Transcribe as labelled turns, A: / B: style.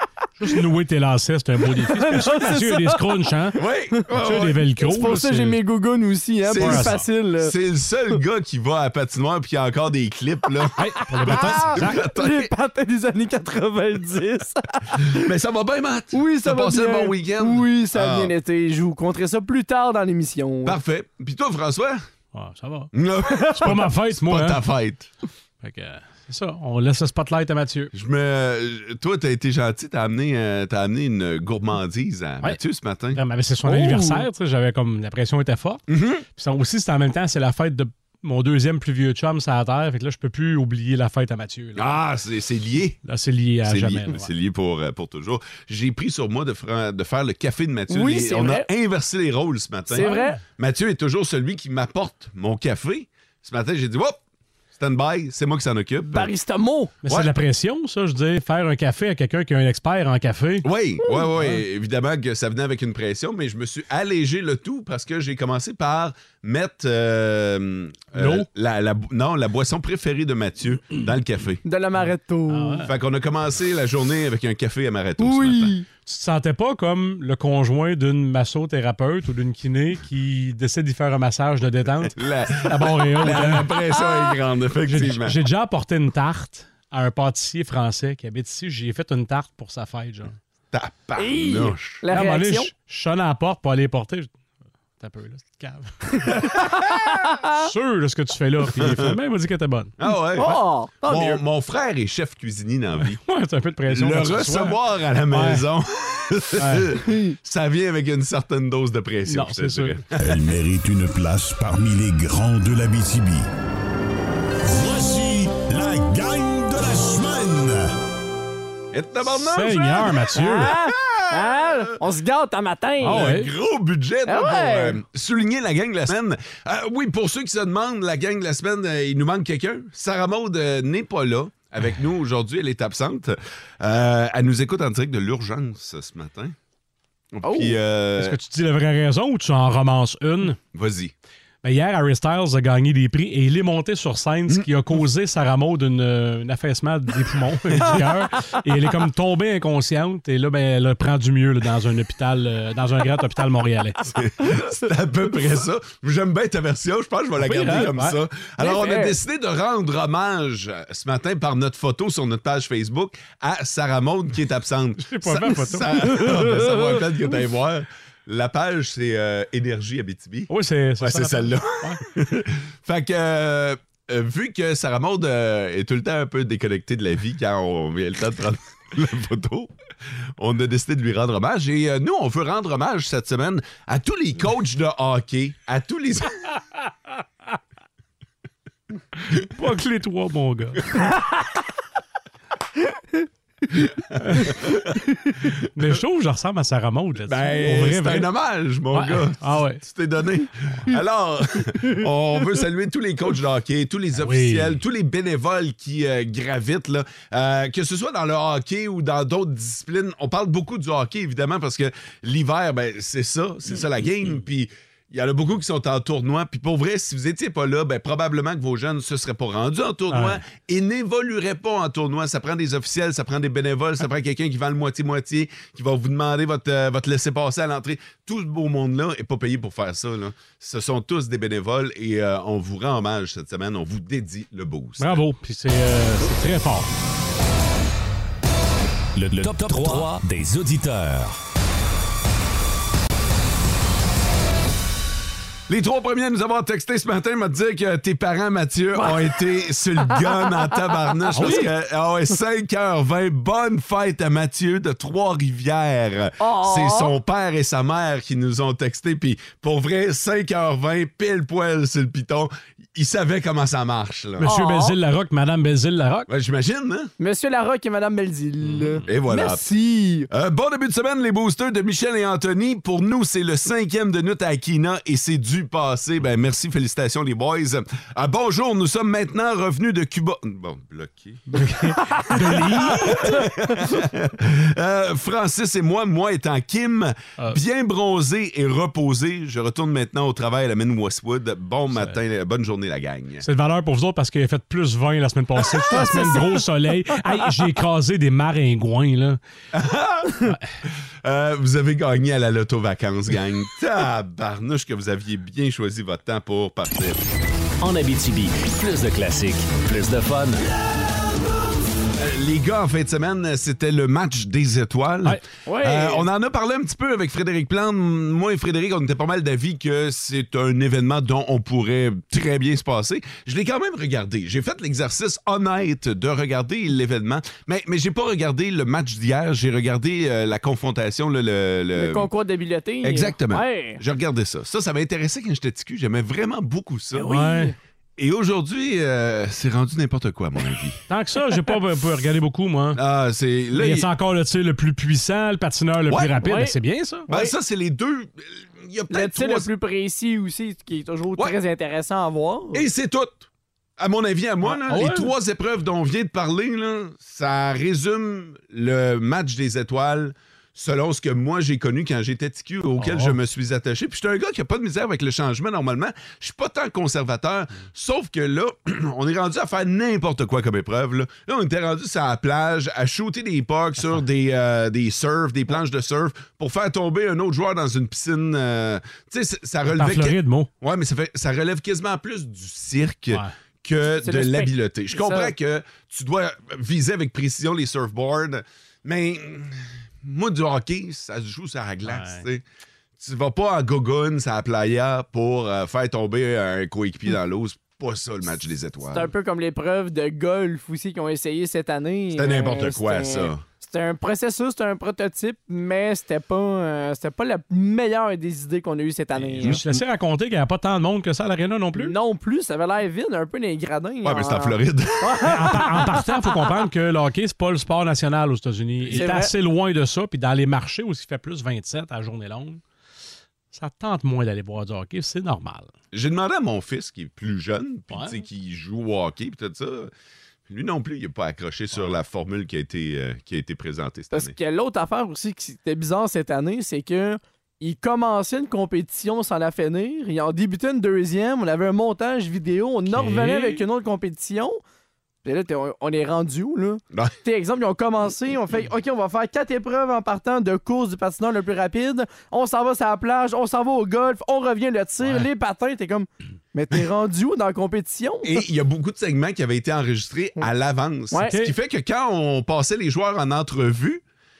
A: Juste nouer tes lacets, c'était un beau défi. C'est pour ça que
B: C'est
A: Mathieu a
B: ça.
A: des scrunchs, hein?
C: Oui, ouais,
A: Mathieu a
C: ouais.
A: des velcro.
B: Ah C'est pour ça que j'ai mes gougounes aussi, hein,
C: C'est
B: pour
C: ça.
B: plus facile. là.
C: C'est le seul gars qui va à la patinoire puis qui a encore des clips là.
A: Hey, pour le matin,
B: Ah!
A: c'est exact.
B: Les patins des années 90.
C: Mais ça va bien, Matt.
B: Oui, ça
C: T'as
B: va
C: passé
B: bien.
C: un bon week-end.
B: Oui, ça a
C: Ah.
B: bien été. Je vous compterai ça plus tard dans l'émission.
C: Parfait. Puis toi, François?
A: Ah, ça va.
C: Non,
A: C'est pas ma fête, moi.
C: pas
A: hein.
C: ta fête.
A: Fait que, euh, c'est ça. On laisse le spotlight à Mathieu.
C: Je me... Toi, t'as été gentil, t'as amené, euh, t'as amené une gourmandise à Mathieu ce matin.
A: Vraiment, mais C'est son
B: Oh!
A: anniversaire, tu sais, j'avais comme la pression était forte.
C: Mm-hmm.
A: Puis ça aussi, c'est en même temps, c'est la fête de mon deuxième plus vieux chum, ça à terre. Fait que là, je peux plus oublier la fête à Mathieu. Là,
C: Ah, c'est, c'est lié.
A: Là, c'est lié à
C: C'est
A: jamais.
C: lié,
A: là, ouais.
C: c'est lié pour, euh, pour toujours. J'ai pris sur moi de, fra- de faire le café de Mathieu.
B: Oui,
C: Les-
B: c'est
C: On
B: vrai.
C: a inversé les rôles ce matin.
B: C'est vrai.
C: Mathieu est toujours celui qui m'apporte mon café. Ce matin, j'ai dit, hop, stand-by, c'est moi qui s'en occupe.
B: Barista Mo.
A: Mais
C: Ouais.
A: c'est de la pression, ça, je dis. Faire un café à quelqu'un qui est un expert en café.
C: Oui, oui, oui.
A: Hein?
C: Évidemment que ça venait avec une pression, mais je me suis allégé le tout parce que j'ai commencé par mettre euh, euh,
A: L'eau?
C: la, la bo- non, la boisson préférée de Mathieu dans le café.
B: De l'amaretto.
A: Ah
C: Fait qu'on a commencé la journée avec un café amaretto. ce matin.
B: Oui.
A: Tu te sentais pas comme le conjoint d'une massothérapeute ou d'une kiné qui décide d'y faire un massage de détente?
C: La,
A: La barre est haute,
C: la-
A: hein?
C: la pression est grande,
A: J'ai
C: effectivement.
A: j'ai déjà apporté une tarte à un pâtissier français qui habite ici. J'ai fait une tarte pour sa fête, genre.
B: Hey,
C: Tabarnouche.
B: La
A: Là, à un moment donné,
B: réaction.
A: je- je sonne à la porte pour aller porter. Je- T'as un peu, là, cette cave.
B: Ah.
A: sûr de ce que tu fais là. Puis finalement, il ben, m'a dit qu'elle était bonne.
C: Ah ouais.
B: Oh, tant
C: mon,
B: mieux.
C: mon frère est chef cuisinier dans la vie.
A: Ouais, t'as un peu de pression.
C: Le
A: quand tu reçois.
C: recevoir à la maison,
A: Ouais.
C: ça vient avec une certaine dose de pression.
A: Non,
C: je te
A: c'est sûr.
C: dirais.
D: Elle mérite une place parmi les grands de la BTB. Voici la gang de la semaine.
C: Et tabarnouche, hein?
A: Seigneur, Mathieu.
B: Hein? Hein? On se gâte un matin.
A: Ah ouais.
C: Un gros budget là,
B: Ah ouais.
C: pour euh, souligner la gang de la semaine. Euh, oui, pour ceux qui se demandent, la gang de la semaine, euh, il nous manque quelqu'un. Sarah Maud euh, n'est pas là. Avec nous aujourd'hui, elle est absente. Euh, elle nous écoute en direct de l'urgence ce matin. Puis,
B: Oh.
C: euh,
A: Est-ce que tu dis la vraie raison ou tu en romances une?
C: vas-y.
A: Ben, Ben, hier, Harry Styles a gagné des prix et il est monté sur scène,
C: Mm.
A: ce qui a causé Sarah Maud une, euh, un affaissement des poumons et du cœur. Et elle est comme tombée inconsciente. Et là, ben, elle prend du mieux là, dans un hôpital, euh, dans un grand hôpital montréalais.
C: C'est à peu près ça. J'aime bien ta version. Je pense que je vais la
A: Oui,
C: garder
A: hein,
C: comme
A: ouais.
C: ça. Alors, on
B: Bien
C: a
B: fait.
C: décidé de rendre hommage euh, ce matin par notre photo sur notre page Facebook à Sarah Maud qui est absente.
A: J'ai pas
C: Ça-
A: vu la photo.
C: Ça, Ah, ben, ça va peut-être que t'ailles voir. La page, c'est euh, Énergie Abitibi.
A: Oui, c'est
C: Ouais,
A: ça,
C: c'est
A: la-
C: celle-là. fait que, euh, euh, vu que Sarah Maud euh, est tout le temps un peu déconnectée de la vie quand on vient le temps de prendre la photo, on a décidé de lui rendre hommage. Et euh, nous, on veut rendre hommage cette semaine à tous les coachs de hockey, à tous les...
A: Pas que les trois, mon gars. Mais je trouve que je ressemble à Sarah Maud. là-dessus. Au
C: Ben,
A: vrai,
C: c'est
A: vrai.
C: un hommage, mon
A: Ouais.
C: gars.
A: Ah ouais.
C: Tu t'es donné. Alors, on veut saluer tous les coachs de hockey, tous les
A: Ah oui.
C: officiels, tous les bénévoles qui euh, gravitent, là. Euh, que ce soit dans le hockey ou dans d'autres disciplines. On parle beaucoup du hockey, évidemment, parce que l'hiver, ben, c'est ça, c'est ça la
A: Mm-hmm.
C: game. Puis. Il y en a beaucoup qui sont en tournoi. Puis pour vrai, si vous n'étiez pas là, ben, probablement que vos jeunes ne se seraient pas rendus en tournoi
A: Ouais.
C: et n'évolueraient pas en tournoi. Ça prend des officiels, ça prend des bénévoles, ça prend quelqu'un qui vend le moitié-moitié, qui va vous demander votre, euh, votre laisser-passer à l'entrée. Tout ce beau monde-là n'est pas payé pour faire ça. là. Ce sont tous des bénévoles et euh, on vous rend hommage cette semaine. On vous dédie le boost.
A: Bravo, puis c'est euh, c'est très fort.
E: Le, top, 3, des auditeurs.
C: Les trois premiers à nous avoir texté ce matin m'ont dit que tes parents, Mathieu, ont été sur le gun en tabarnouche. Parce que, ah ouais, 5h20, bonne fête à Mathieu de Trois-Rivières.
B: Oh.
C: C'est son père et sa mère qui nous ont texté. Puis pour vrai, 5h20, pile poil sur le piton. Ils savaient comment ça marche. là.
A: Monsieur
B: Oh.
A: Bézil Larocque, Madame Bézil Larocque.
C: Ouais, J'imagine, hein?
B: Monsieur Larocque et Madame Belzil.
C: Mhm. Et voilà.
B: Merci.
C: Euh, bon début de semaine, les boosters de Michel et Anthony. Pour nous, c'est le cinquième de notre à Akina et c'est du passé. Ben, merci, félicitations, les boys. Euh, bonjour, nous sommes maintenant revenus de Cuba. Bon, bloqué. Euh, Francis et moi, moi étant Kim,
A: Euh.
C: bien bronzé et reposé, je retourne maintenant au travail à la mine Westwood. Bon matin, euh, bonne journée, la gang.
A: C'est de valeur pour vous autres parce qu'il a fait plus 20 la semaine passée. Toute la semaine, gros soleil. Hey, J'ai écrasé des maringouins, là.
C: Euh, vous avez gagné à la loto vacances, gang. Tabarnouche que vous aviez bien choisi votre temps pour partir.
E: En Abitibi, plus de classiques, plus de fun.
C: Euh, Les gars, en fin de semaine, c'était le match des étoiles.
A: Ouais.
B: Ouais.
C: Euh, on en a parlé un petit peu avec Frédéric Plante. Moi et Frédéric, on était pas mal d'avis que c'est un événement dont on pourrait très bien se passer. Je l'ai quand même regardé. J'ai fait l'exercice honnête de regarder l'événement, mais, mais j'ai pas regardé le match d'hier. J'ai regardé euh, la confrontation, le- le- le-
B: Le concours d'habileté.
C: Euh, Exactement.
B: hein. Ouais.
C: J'ai regardé ça. Ça, ça m'a intéressé quand j'étais ticu. J'aimais vraiment beaucoup ça.
A: Ouais.
C: Et aujourd'hui, euh, c'est rendu n'importe quoi, à mon avis.
A: Tant que ça, j'ai pas pu regarder beaucoup, moi.
C: Ah, c'est. là,
A: Mais
C: il-
A: c'est encore là, tu sais, le plus puissant, le patineur le
C: Ouais,
A: plus rapide.
B: ouais.
A: Ben, c'est bien, ça.
C: Ben,
B: Oui.
C: ça, c'est les deux. Il y a
B: Le
C: peut-être
B: titre
C: trois.
B: le plus précis aussi, qui est toujours
C: Ouais.
B: très intéressant à voir.
C: Et c'est tout. À mon avis, à moi, là,
A: Ah, ouais.
C: les trois épreuves dont on vient de parler, là, ça résume le match des étoiles selon ce que moi j'ai connu quand j'étais TQ, auquel
A: Ah.
C: je me suis attaché. Puis j'étais un gars qui a pas de misère avec le changement normalement. Je suis pas tant conservateur, sauf que là, on est rendu à faire n'importe quoi comme épreuve. Là, Là, on était rendu sur la plage, à shooter des pucks
A: Ah.
C: sur des, euh, des surfs, des planches de surf, pour faire tomber un autre joueur dans une piscine. euh, tu sais, c- ça
A: En
C: relevait... que-
A: Floride, moi.
C: Ouais, mais ça, fait- ça relève quasiment plus du cirque
A: Ouais.
C: que
B: C'est
C: de
B: le spec-
C: l'habileté. Je
B: c'est
C: comprends
B: ça.
C: que tu dois viser avec précision les surfboards, mais mm, moi, du hockey, ça se joue sur la glace. tu sais. Tu vas pas en gogoune, sur la playa pour euh, faire tomber un coéquipier dans l'eau. C'est pas ça le match des
B: C'est un
C: étoiles.
B: peu comme l'épreuve de golf aussi qu'ils ont essayé cette année.
C: C'était n'importe
B: Euh,
C: quoi,
B: c'était-
C: ça.
B: C'était un processus, c'était un prototype, mais c'était pas, euh, c'était pas la meilleure des idées qu'on a eues cette année.
A: Je me suis laissé raconter qu'il n'y a pas tant de monde que ça à l'aréna non plus.
B: Non plus, ça avait l'air vide, un peu dans les gradins.
C: Ouais, mais c'est en Floride.
A: en, par- en partant, il faut comprendre que le hockey, c'est pas le sport national aux États-Unis. Il
B: C'est
A: est
B: vrai.
A: assez loin de ça. Puis dans les marchés où il fait plus 27 à la journée longue, ça tente moins d'aller boire du hockey. C'est normal.
C: J'ai demandé à mon fils qui est plus jeune, puis
A: Ouais.
C: tu sais, qui joue au hockey, puis tout ça. Lui non plus, il n'a pas accroché sur la formule qui a été, euh, qui a été présentée cette
B: Parce
C: année.
B: que l'autre affaire aussi qui était bizarre cette année, c'est que Ils commençaient une compétition sans la finir. Ils en débutaient une deuxième. On avait un montage vidéo. On en
A: Ok.
B: revenait avec une autre compétition. Puis là, t'es- on- on est rendu où, là?
C: Ouais.
B: T'es exemple, ils ont commencé, on fait OK, on va faire quatre épreuves en partant de course du patineur le plus rapide. On s'en va sur la plage, on s'en va au golf, on revient le tir, les patins, t'es comme Mais t'es rendu où dans la compétition?
C: Et il y a beaucoup de segments qui avaient été enregistrés à l'avance.
B: Ouais.
C: Ce qui fait que quand on passait les joueurs en entrevue,